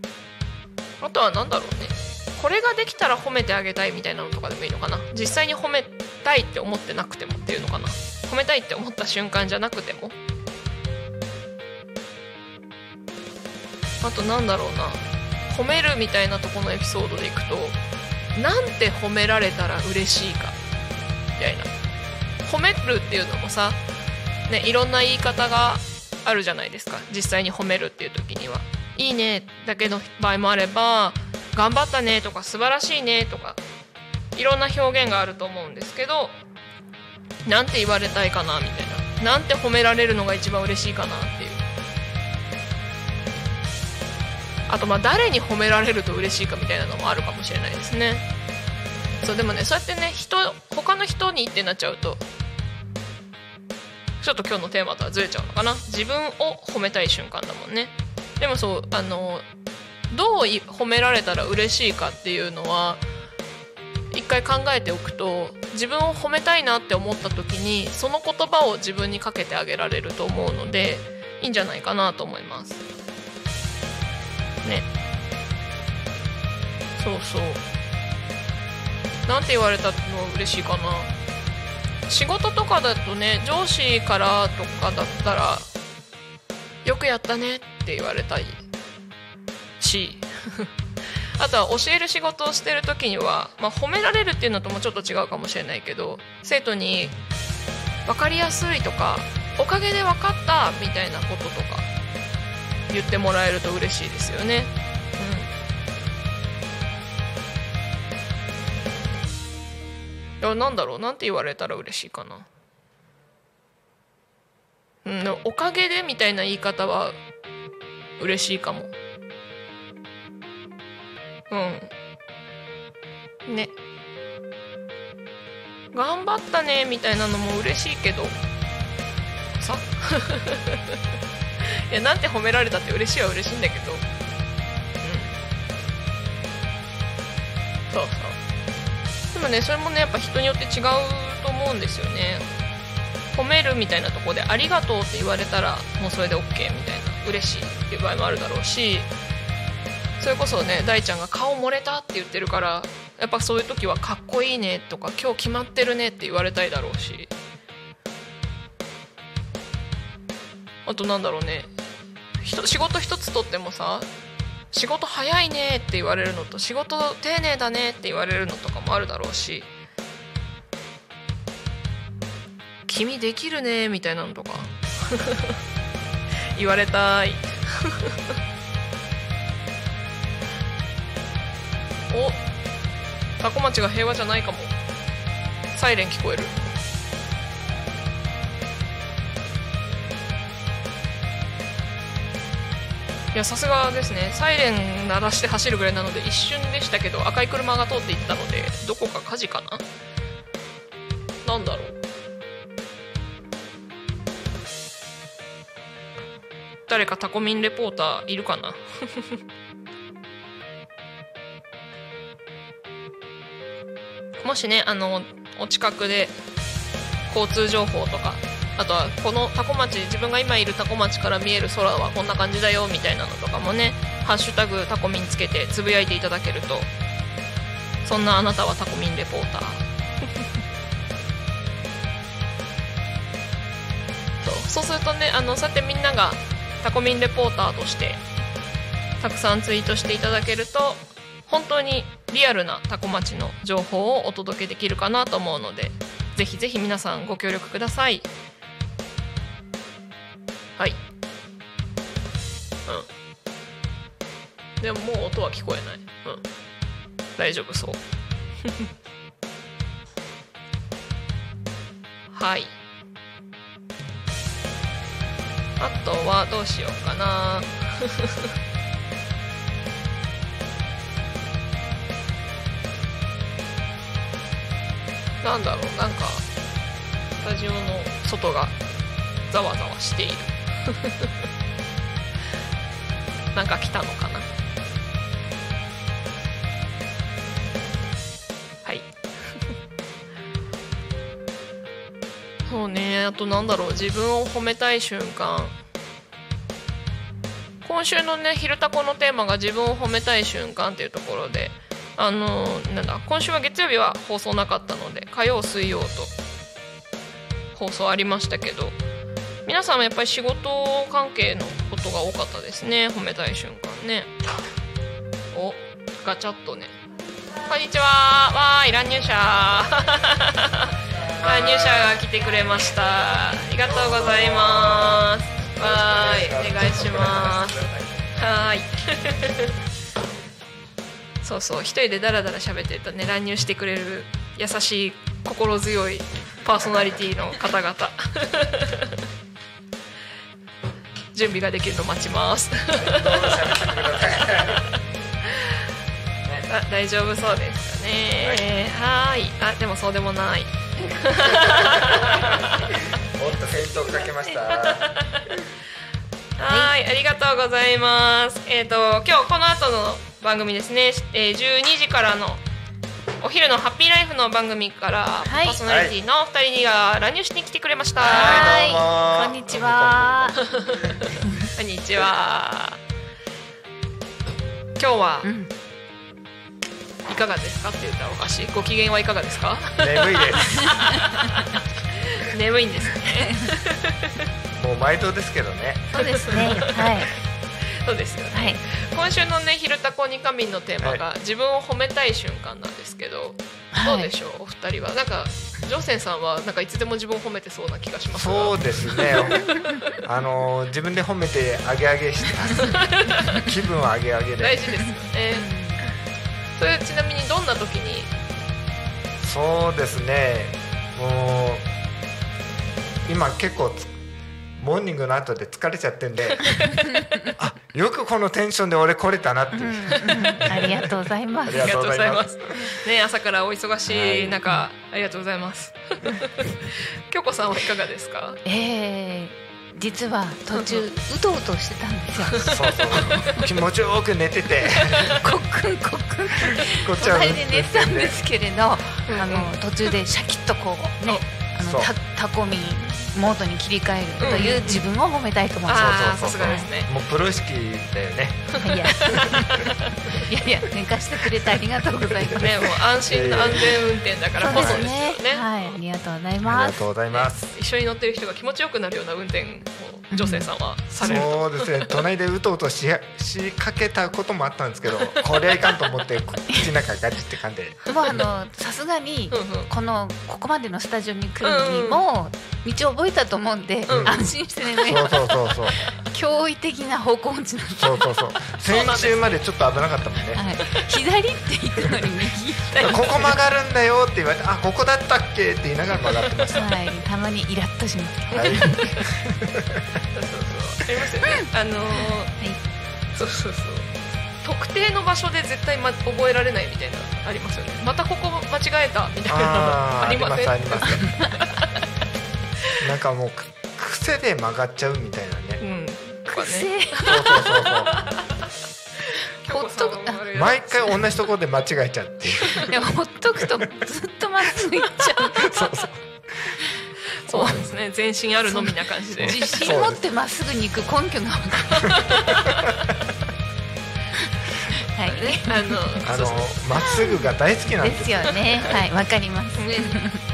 あとは何だろうね。これができたら褒めてあげたいみたいなのとかでもいいのかな。実際に褒めたいって思ってなくてもっていうのかな。褒めたいって思った瞬間じゃなくても。あとなんだろうな。褒めるみたいなとこのエピソードでいくとなんて褒められたら嬉しいか。みたいな。褒めるっていうのもさ、ね、いろんな言い方があるじゃないですか。実際に褒めるっていう時には「いいね」だけの場合もあれば「頑張ったね」とか「素晴らしいね」とかいろんな表現があると思うんですけどなんて言われたいかなみたいな。なんて褒められるのが一番嬉しいかなっていう。あとまあ誰に褒められると嬉しいかみたいなのもあるかもしれないですね。そうでもねそうやってね人他の人にってなっちゃうとちょっと今日のテーマとはずれちゃうのかな？自分を褒めたい瞬間だもんね。でもそうあのどう褒められたら嬉しいかっていうのは一回考えておくと自分を褒めたいなって思った時にその言葉を自分にかけてあげられると思うのでいいんじゃないかなと思います。ね。そうそう。なんて言われたの嬉しいかな？仕事とかだとね上司からとかだったらよくやったねって言われたいし あとは教える仕事をしてる時には、まあ、褒められるっていうのともちょっと違うかもしれないけど生徒に分かりやすいとかおかげで分かったみたいなこととか言ってもらえると嬉しいですよね。うん、いやなんだろうなんて言われたら嬉しいかな。うん、おかげでみたいな言い方は嬉しいかも。うん。ね。頑張ったねみたいなのも嬉しいけどさ いやなんて褒められたって嬉しいは嬉しいんだけどうんそうそうでもねそれもねやっぱ人によって違うと思うんですよね。褒めるみたいなとこで「ありがとう」って言われたらもうそれで OK みたいな。嬉しいっていう場合もあるだろうしそれこそね大ちゃんが「顔漏れた」って言ってるからやっぱそういう時は「かっこいいね」とか「今日決まってるね」って言われたいだろうし。あとなんだろうね。仕事一つとってもさ仕事早いねって言われるのと仕事丁寧だねって言われるのとかもあるだろうし君できるねみたいなのとか 言われたい。おタコ町が平和じゃないかも。サイレン聞こえる。いやさすがですね。サイレン鳴らして走るぐらいなので一瞬でしたけど赤い車が通っていったのでどこか火事かな？なんだろう。誰かタコミンレポーターいるかな？もしねあのお近くで交通情報とかあとはこのタコ町自分が今いるタコ町から見える空はこんな感じだよみたいなのとかもね「ハッシュタグタコミン」つけてつぶやいていただけるとそんなあなたはタコミンレポーター。そうするとねあのそうやってみんながタコミンレポーターとしてたくさんツイートしていただけると本当にリアルなタコ町の情報をお届けできるかなと思うのでぜひぜひ皆さんご協力ください。でももう音は聞こえない。うん。大丈夫そう。はい。あとはどうしようかな。なんだろう。なんかスタジオの外がざわざわしている。なんか来たのかな。そうね。あとなんだろう。自分を褒めたい瞬間。今週のね「昼タコ」のテーマが自分を褒めたい瞬間っていうところで。あのなんだ。今週は月曜日は放送なかったので火曜水曜と放送ありましたけど。皆さんもやっぱり仕事関係のことが多かったですね。褒めたい瞬間ね。おガチャっとね。こんにちは。わーい乱入者。乱入者が来てくれました。ありがとうございます。わーいお願いします。はい。そうそう一人でダラダラ喋ってるとね乱入してくれる優しい心強いパーソナリティの方々。準備ができるの待ちます。あ大丈夫そうですかね。はい。あでもそうでもない。もっと先頭かけましたはいありがとうございますえっ、ー、と今日この後の番組ですね、えー、12時からのお昼のハッピーライフの番組から、はい、パーソナリティの二人が乱入してきてくれました。はい、こんにちは。こんにちは。今日はうんいかがですかって言ったらおかしい。ご機嫌はいかがですか？眠いです。眠いんですね。もう毎度ですけどね。そうですね。はい。そうですよね。はい。今週のね「昼タコニカミン」のテーマが、自分を褒めたい瞬間なんですけど、どうでしょう？お二人は。なんかジョセンさんはなんかいつでも自分を褒めてそうな気がしますが。そうですね。あの自分で褒めてあげあげしてます。気分はあげあげで。大事ですよねそれちなみにどんな時に？そうですね。もう今結構つモーニングの後で疲れちゃってんで あよくこのテンションで俺来れたなっていう、ありがとうございます。ありがとうございます。ね朝からお忙しいはい。中、ありがとうございます。京子さんはいかがですか？えー、実は途中うとうとしてたんですよ。そうそう。気持ちよく寝てて。コックンコックンこっちは隣で寝てたんですけれど、うん。あの途中でシャキッとこうね。あのそう。タタコミンモードに切り替えるという自分を褒めたいと思いまあーそうそうそう。さすがですね。もうプロ意識だよね。す。いや。いやいや寝かしてくれてありがとうございます。ねもう安心安全運転だからこそですよね。はい、ありがとうございあります。がとうございます。一緒に乗ってる人が気持ちよくなるような運転を女性さんはされると、そうですね。隣でうとうとししかけたこともあったんですけど これはいかんと思って口の中ガチって噛んで。もうあのさすがにこのここまでのスタジオに来るのにもう道を覚えたと思うんで、うん安心して眠いそうそうそうそう。驚異的な方向音痴なんでそうそうそう。先週までちょっと危なかったもんね。はい、左って言ったのに右行った。り ここ曲がるんだよって言われてあここだったっけって言いながら曲がってましたはい、たまにイラッとします。はいそうそうそう。ありますよね。あのーそうそうそう。特定の場所で絶対、ま、覚えられないみたいなのありますよね。またここ間違えたみたいなのあー ありません？ありますあります。なんかもうく癖で曲がっちゃうみたいなね。うん。とかね。癖そうそうそうそう。京子さんは悪いな毎回同じところで間違えちゃうっていう。いやほっとくとずっとまっすぐ行っちゃう。そうそうそうですね。全身あるのみな感じで。自信持ってまっすぐに行く根拠が分かる。はい、ねあのあのまっすぐが大好きなんでですすよね。はい、わかります。ね。